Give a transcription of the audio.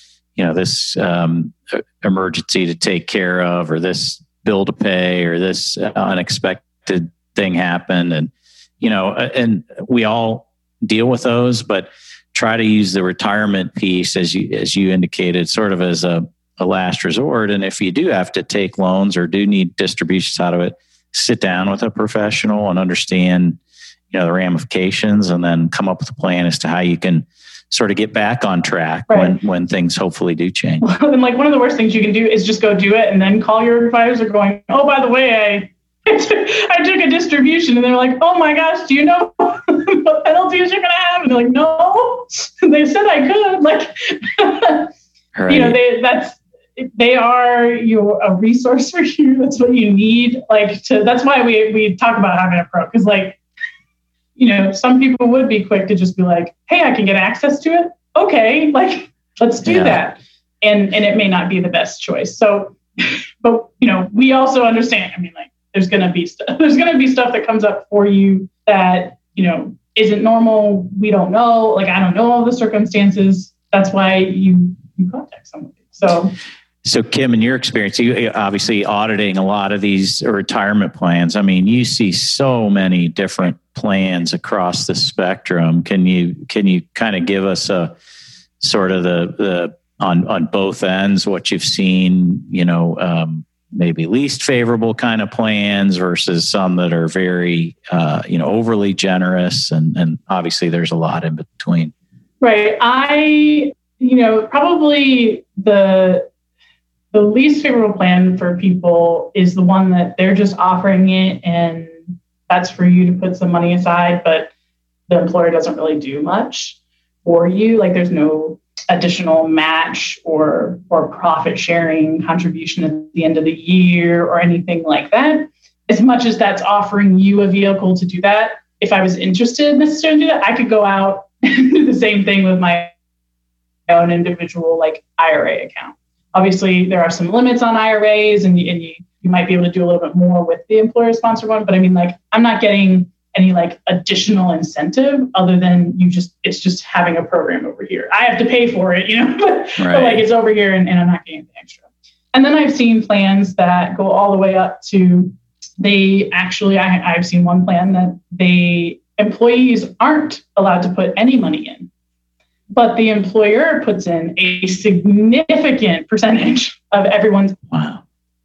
you know this um, emergency to take care of or this bill to pay or this unexpected thing happen and you know uh, and we all deal with those, but try to use the retirement piece as you as you indicated, sort of as a, a last resort. And if you do have to take loans or do need distributions out of it, sit down with a professional and understand, you know, the ramifications and then come up with a plan as to how you can sort of get back on track right. when when things hopefully do change. Well, and like one of the worst things you can do is just go do it and then call your advisor going, "Oh, by the way, I I took a distribution and they're like, oh my gosh, do you know what penalties you're going to have? And they're like, no, they said I could. Like, right. you know, they, that's, they are your a resource for you. That's what you need. Like to, that's why we, we talk about having a pro. Cause like, you know, some people would be quick to just be like, Hey, I can get access to it. Okay. Like, let's do yeah. that. And, and it may not be the best choice. So, but you know, we also understand, I mean, like, there's to be stuff there's to be stuff that comes up for you that you know isn't normal. We don't know. Like i don't know all the circumstances. That's why you you contact somebody so. So kim in your experience you obviously auditing a lot of these retirement plans. I mean you see so many different plans across the spectrum. Can you can you kind of give us a sort of the the on on both ends what you've seen you know um, maybe least favorable kind of plans versus some that are very uh, you know overly generous and and obviously there's a lot in between. Right. I you know probably the the least favorable plan for people is the one that they're just offering it and that's for you to put some money aside but the employer doesn't really do much for you. Like there's no additional match or or profit sharing contribution at the end of the year or anything like that. As much as that's offering you a vehicle to do that if i was interested necessarily do that i could go out and do the same thing with my own individual like ira account. Obviously there are some limits on iras and, and you, you might be able to do a little bit more with the employer sponsored one but i mean like i'm not getting any like additional incentive other than you just it's just having a program over here. I have to pay for it, you know, but, right. but like it's over here and, and I'm not getting anything extra. And then I've seen plans that go all the way up to they actually I, I've seen one plan that they employees aren't allowed to put any money in, but the employer puts in a significant percentage of everyone's wow